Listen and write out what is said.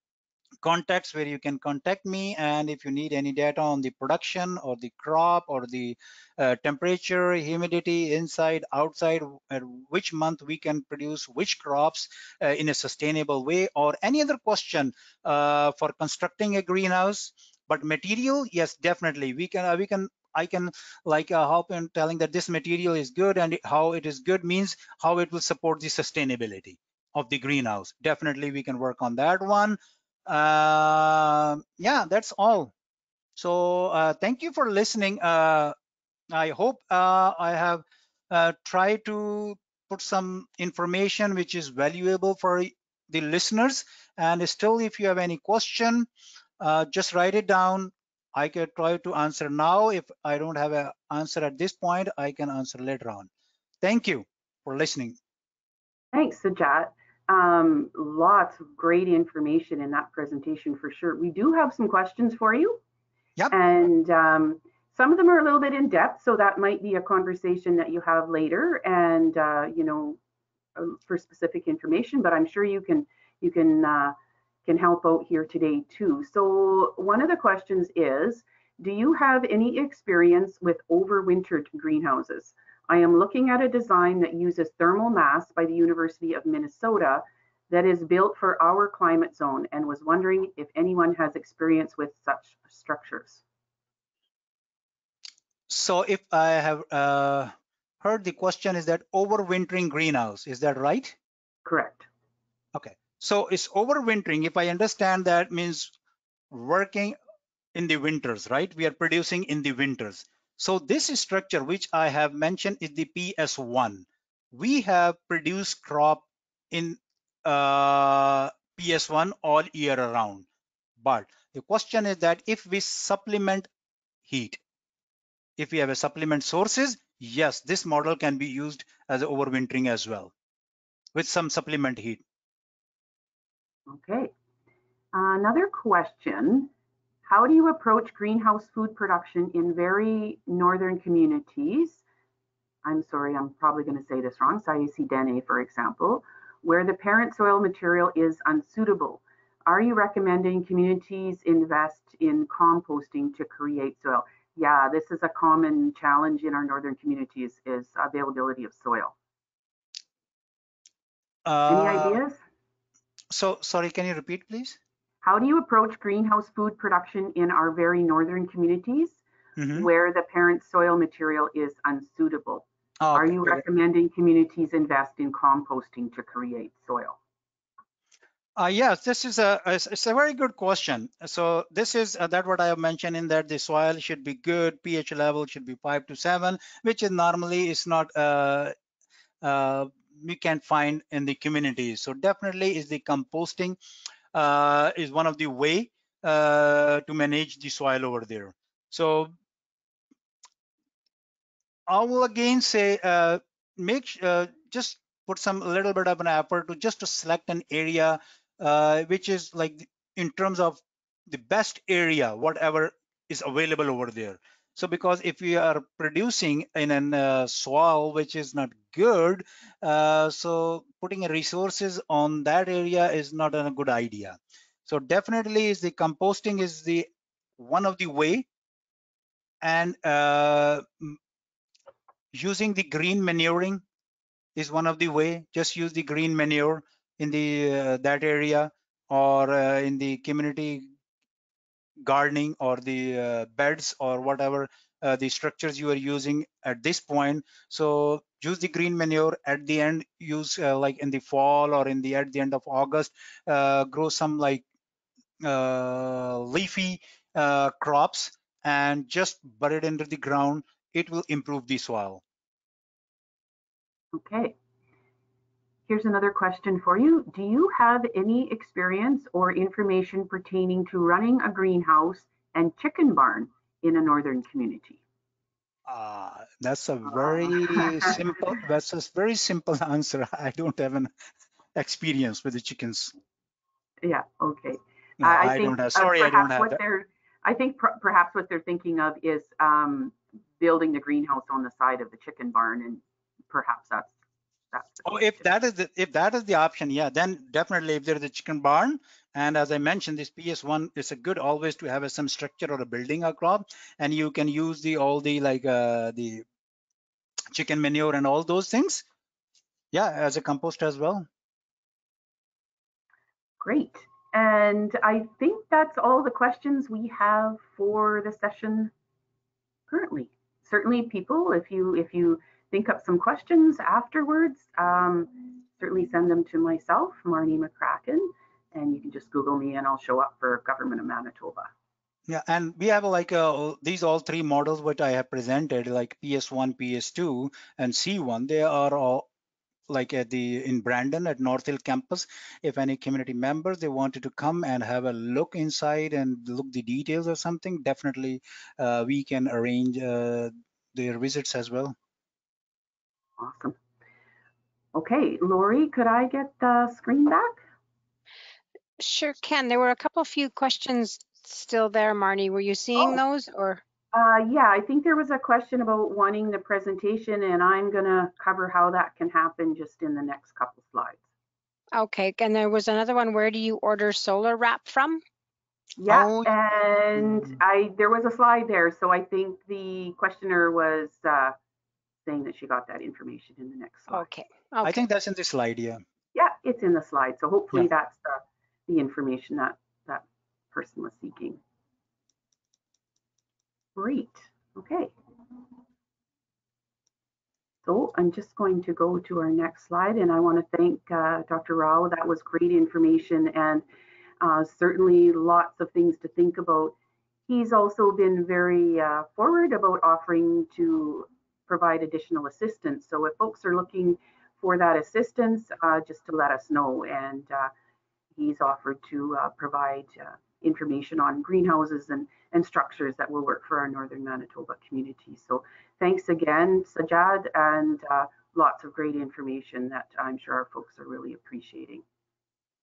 contacts where you can contact me and if you need any data on the production or the crop or the uh, temperature humidity inside outside which month we can produce which crops uh, in a sustainable way or any other question uh, for constructing a greenhouse. But material yes definitely. We can uh, we can I can like uh, help in telling that this material is good and how it is good means how it will support the sustainability of the greenhouse. Definitely we can work on that one uh, yeah, that's all. So uh, thank you for listening. Uh, I hope uh, I have uh, tried to put some information which is valuable for the listeners. And still, if you have any question, uh, just write it down. I can try to answer now. If I don't have an answer at this point, I can answer later on. Thank you for listening. Thanks, Sajad. Um, lots of great information in that presentation for sure. We do have some questions for you. Yep. And um, some of them are a little bit in depth, so that might be a conversation that you have later and, uh, you know, uh, for specific information, but I'm sure you can, you can, uh, can help out here today too. So one of the questions is, do you have any experience with overwintered greenhouses? I am looking at a design that uses thermal mass by the University of Minnesota that is built for our climate zone and was wondering if anyone has experience with such structures. So if I have uh, heard the question is that overwintering greenhouse, is that right? Correct. Okay, so it's overwintering. If I understand that means working in the winters, right? We are producing in the winters. So this structure, which I have mentioned is the PS1. We have produced crop in uh, PS1 all year around. But the question is that if we supplement heat, if we have a supplement sources, yes, this model can be used as overwintering as well with some supplement heat. Okay. Another question how do you approach greenhouse food production in very northern communities? I'm sorry, I'm probably going to say this wrong, Sayisi Dene, for example, where the parent soil material is unsuitable. Are you recommending communities invest in composting to create soil? Yeah, this is a common challenge in our northern communities is availability of soil. Uh, Any ideas? So, sorry, can you repeat, please? How do you approach greenhouse food production in our very northern communities mm-hmm. where the parent soil material is unsuitable? Oh, Are you recommending communities invest in composting to create soil? Uh, yes, this is a it's a very good question. So this is uh, that what I have mentioned in that the soil should be good, pH level should be five to seven, which is normally is not uh, uh, we can find in the community. So definitely is the composting uh, is one of the way uh, to manage the soil over there. So I will again say, uh, make uh, just put some little bit of an effort to just to select an area uh, which is like in terms of the best area, whatever is available over there. So because if we are producing in a uh, soil which is not good, uh, so putting resources on that area is not a good idea. So definitely is the composting is the one of the way and uh, using the green manuring is one of the way just use the green manure in the uh, that area or uh, in the community gardening or the uh, beds or whatever uh, the structures you are using at this point. So use the green manure at the end use uh, like in the fall or in the at the end of august uh, grow some like uh, leafy uh, crops and just bury it into the ground. It will improve the soil. Okay Here's another question for you. Do you have any experience or information pertaining to running a greenhouse and chicken barn in a northern community? Uh, that's a very uh. simple, that's a very simple answer. I don't have an experience with the chickens. Yeah, okay. No, I, I think, don't have, sorry, uh, I don't have what that. They're, I think pr perhaps what they're thinking of is um, building the greenhouse on the side of the chicken barn and perhaps that's Oh, if that is the, if that is the option, yeah, then definitely if there is a chicken barn, and as I mentioned, this PS1 is a good always to have a, some structure or a building a crop, and you can use the all the like uh, the chicken manure and all those things, yeah, as a compost as well. Great, and I think that's all the questions we have for the session currently. Certainly, people, if you if you think up some questions afterwards, um, certainly send them to myself, Marnie McCracken, and you can just Google me and I'll show up for Government of Manitoba. Yeah, and we have like uh, these all three models which I have presented, like PS1, PS2, and C1. They are all like at the in Brandon at North Hill campus. If any community members they wanted to come and have a look inside and look the details or something, definitely uh, we can arrange uh, their visits as well. Awesome. Okay, Lori, could I get the screen back? Sure can. There were a couple few questions still there, Marnie. Were you seeing oh. those or? Uh, yeah, I think there was a question about wanting the presentation and I'm gonna cover how that can happen just in the next couple slides. Okay, and there was another one, where do you order solar wrap from? Yeah, oh. and I there was a slide there, so I think the questioner was uh, saying that she got that information in the next slide. Okay. okay. I think that's in the slide, yeah. Yeah, it's in the slide. So hopefully yeah. that's the, the information that that person was seeking. Great. Okay. So I'm just going to go to our next slide and I want to thank uh, Dr. Rao. That was great information and uh, certainly lots of things to think about. He's also been very uh, forward about offering to provide additional assistance. So if folks are looking for that assistance, uh, just to let us know. And uh, he's offered to uh, provide uh, information on greenhouses and, and structures that will work for our Northern Manitoba community. So thanks again, Sajad, and uh, lots of great information that I'm sure our folks are really appreciating.